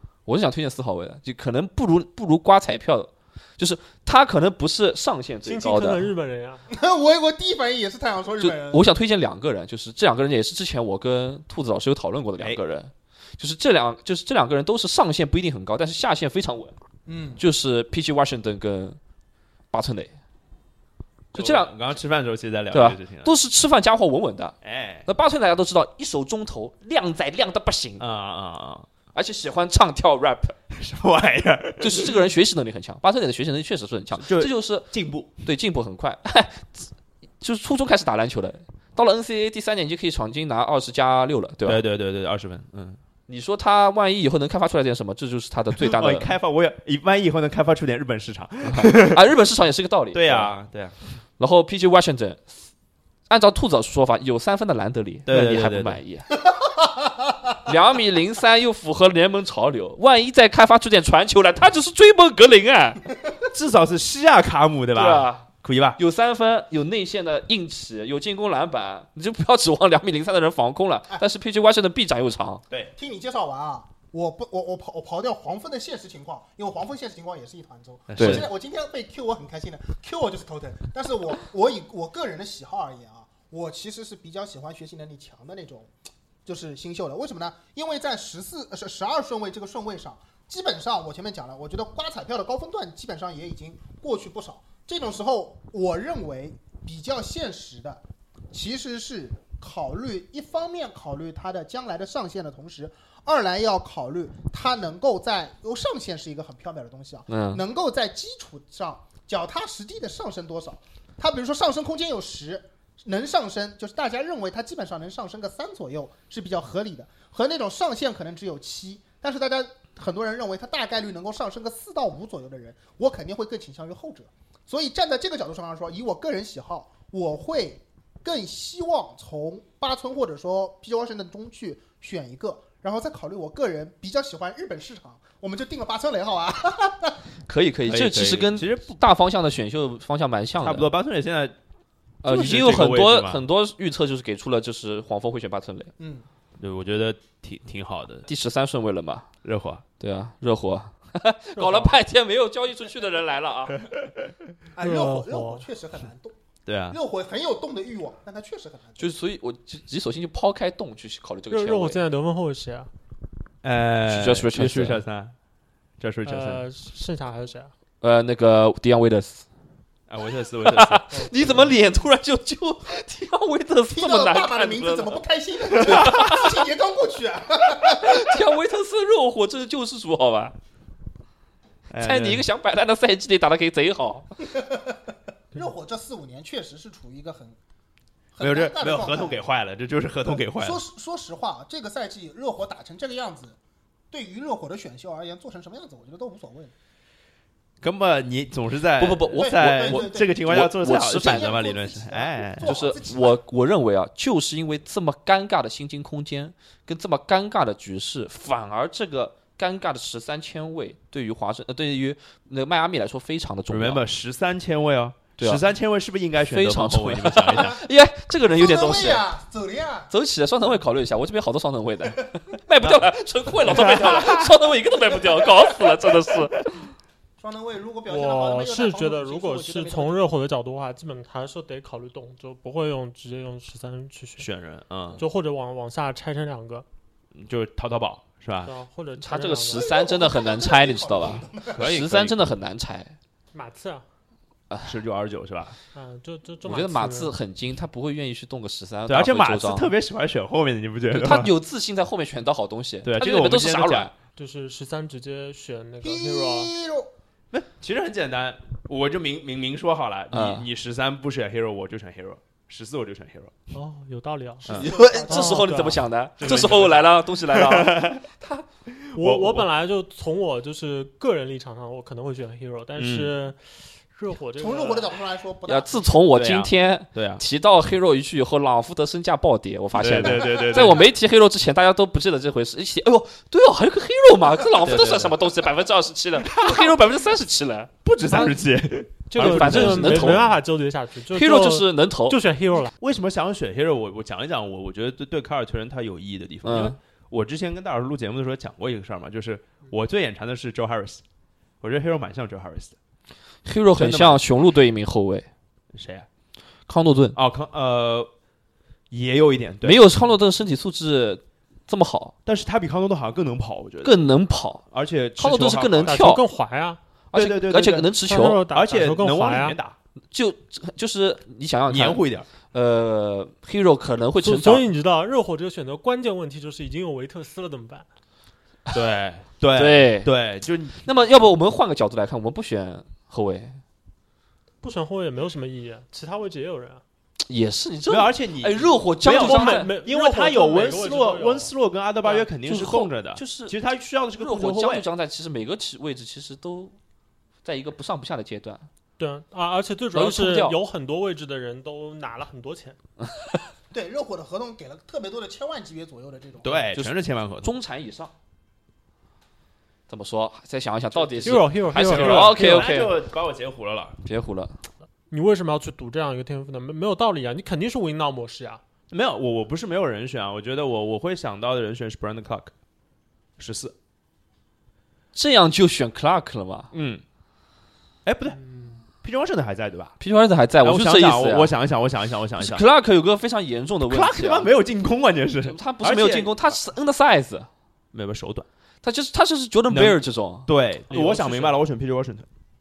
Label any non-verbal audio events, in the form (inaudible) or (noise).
我是想推荐四号位的，就可能不如不如刮彩票的，就是他可能不是上限最辛高勤恳的恳。日本人呀， (laughs) 我我第一反应也是太阳说日就本人，我想推荐两个人，就是这两个人也是之前我跟兔子老师有讨论过的两个哎人，就是这两就是这两个人都是上限不一定很高，但是下限非常稳，嗯，就是 P.G. Washington 跟巴特内，就这我两刚刚吃饭的时候其实在聊对吧这个事情啊，都是吃饭家伙稳稳的。哎那巴特内大家都知道，一手中投，靓仔靓的不行，啊啊啊，而且喜欢唱跳 rap，什么玩意儿？就是这个人学习能力很强，巴特点的学习能力确实是很强，就这就是进步对进步很快， (laughs) 就是初中开始打篮球的，到了 NCAA 第三年级可以闯进拿二十加六了，对吧？对对对对，二十分，嗯，你说他万一以后能开发出来点什么，这就是他的最大 (laughs) 哦的开发，我也万一以后能开发出点日本市场，啊！日本市场也是个道理。对呀、呀对呀，然后 PG Washington，按照兔子的说法，有三分的兰德里，对对那你还对不对满意？啊 (laughs) 两米零三又符合联盟潮流，万一再开发出点传球来，他就是追梦格林啊，至少是西亚卡姆对啊对啊吧？吧？可以吧？有三分，有内线的硬起，有进攻篮板，你就不要指望两米零三的人防空哎了。但是 PG Washington 臂展又长，听你介绍完啊，我不我我刨我刨掉黄蜂的现实情况，因为黄蜂现实情况也是一团糟。对我现在我今天被 Q 我很开心的，Q 我就是头疼。但是我 (laughs) 我以我个人的喜好而言啊，我其实是比较喜欢学习能力强的那种，就是新秀的。为什么呢？因为在十四呃是十二顺位这个顺位上，基本上我前面讲了，我觉得刮彩票的高峰段基本上也已经过去不少。这种时候，我认为比较现实的其实是考虑一方面考虑他的将来的上限的同时，二来要考虑他能够在，因为上限是一个很缥缈的东西啊，嗯，能够在基础上脚踏实地的上升多少？它比如说上升空间有十，能上升，就是大家认为它基本上能上升个三左右是比较合理的，和那种上限可能只有七，但是大家很多人认为它大概率能够上升个四到五左右的人，我肯定会更倾向于后者。所以站在这个角度上来说，以我个人喜好，我会更希望从八村或者说 P.J. Washington 中去选一个，然后再考虑我个人比较喜欢日本市场，我们就定了八村垒好吧？可以可以，可这以哎可以其实跟其实大方向的选秀方向蛮像的，差不。多，巴特也现在呃，就已是经有很这个位多置嘛很多预测就是给出了，就是黄蜂会选巴特雷，嗯。对我觉得挺挺好的，第十三顺位了嘛？热火。对啊，热火搞了半天没有交易出去的人来了 (laughs) 啊！啊，热热火火热火确实很难动，对啊，热火很有动的欲望，但它确实很难动。就是所以，我就你索性就抛开洞去考虑这个热前热火卫。现在得分后卫是谁啊？呃 Josh Richardson 三，这是 Richardson，呃，剩下还有谁啊？呃，那个迪安威德斯，啊，维特斯，维特 (laughs) 斯，你怎么脸突然就 (laughs) 就迪安威德斯听这到么难爸爸看的呢？名字怎么不开心呢？ (laughs) 父亲节刚过去啊！像维特斯热火，这是救世主，好吧？哎在你一个想摆烂的赛季里打得给贼好，热火这四五年确实是处于一个很没有这很尴尬的没有状态合同给坏了，这就是合同给坏说了。实说实话，啊这个赛季热火打成这个样子，对于热火的选秀而言，做成什么样子，我觉得都无所谓。根本你总是在不不不我在我我这个情况下做的最我好我持的反选择嘛，的理论是，做哎，做就是我我认为啊，就是因为这么尴尬的薪金空间跟这么尴尬的局势，反而这个尴尬的十三千位对于华盛呃对于那个迈阿密来说非常的重要。 remember 十三千位哦，对啊十三千位是不是应该选非择常后卫？重你们想一想，耶，哎这个人有点东西。啊，走了呀！走起，双能位考虑一下，我这边好多双能位的，卖不掉了， (laughs) 纯库位老早卖掉 (laughs) 了，双能位一个都卖不掉，搞死了，真的是。双能卫如果表现得好，我没有是打防觉得，守如果其实是我觉得没从热火的角度的话，基本还是得考虑动，就不会用直接用十三去选，选人，嗯，就或者往往下拆成两个，就是淘淘宝是吧？对吧？或者拆他成这个两十三真的很难拆，你知道吧？可以，十三真真的很难拆。马刺啊，十九二十九是吧？啊，就就就我觉得马刺刺很精，他不会愿意去动个十三。对，而且打回马周刺章特别喜欢选后面的，你不觉对得他吗？有自信在后面全当好东西，对啊他这这里个我面们都是之前傻都软，就是十三直接选那个 hero，啊 Hero 那其实很简单，我就明明明说好了，你、嗯你十三不选 hero，我就选 hero，十四我就选 hero。哦，有道理啊。嗯这时候你怎么想的？这时候我来了，东西来 (laughs) 了。我我我本来就从我就是个人立场上，我可能会选 hero，但是热火这个从热火的角度上来说不呀，大，自从我今天对啊，提到 hero 一句以后，朗福德身价暴跌，我发现对了。对对 (laughs) 对，在我没提 hero 之前，大家都不记得这回事。一起，哎呦，对哦，还有个 hero 嘛，这朗福德算什么东西？百分之二十七了，hero 百分之三十七了。不止三十七。这个反正是没能投没办法纠结下去就 hero 就是能投，就选 hero 了。 (laughs) 为什么想选 hero？我我讲一讲我我觉得对对凯尔特人他有意义的地方，因为嗯，我之前跟大老师录节目的时候讲过一个事儿嘛，就是我最眼馋的是 Joe Harris，我觉得 hero 蛮像 Joe Harris 的。 ，hero 很像雄鹿队一名后卫谁啊？康诺顿，哦，康呃，也有一点对，没有康诺顿身体素质这么好，但是他比康多顿好像更能跑，我觉得，更能跑，而且持康诺顿球是好更能打球跳，更滑呀，而且对对对对而且能持打球，球打而且打球更啊能往滑里呀面。打，就就是你想想黏看，糊一 (laughs) 点。呃，hero 可能会所成所长，以你知道热火这个选择关键问题就是已经有维特斯了怎么办？对对对。对，就是你那么，要不我们换个角度来看，我们不选后卫，不选后卫也没有什么意义，其他位置也有人啊。也是你这没有，，而且你哎，热火将没就有他他们们没因为他有温斯斯洛，温斯斯洛跟阿德巴约肯定啊就是是后供着的，就是其实他需要的是个热控火球后将就卫。将在，其实每个其位置其实都在一个不上不下的阶段。对啊，啊而且最主要然后冲是掉有很多位置的人都拿了很多钱，对热火的合同给了特别多的千万级别左右的这种，对，就是全是千万合同。中产以上。怎么说？再想一想，到底是 hero hero 还是 hero hero，OK，OK hero 本来就把我截胡了了。别胡了。你为什么要去赌这样一个天赋呢？没没有道理啊！你肯定是 win now 模式啊。没有，我我不是没有人选啊，我觉得我我会想到的人选是 Brandon Clark，十四。这样就选 Clark 了吗嗯，哎，不对，P. Johnson 还在对吧？ ？P. 圈子还在，哎嗯就想这意思想，我呀我。想一想，我想一想，我想一想。 Clark 有个非常严重的问 Clark 题他妈啊，没有进攻，关键是他不是没有进攻，他是 N 的 size，没有手短。他就是他就是 Jordan 能 Bear 这种，对，理由我是想明什白了，我选 P. Johnson。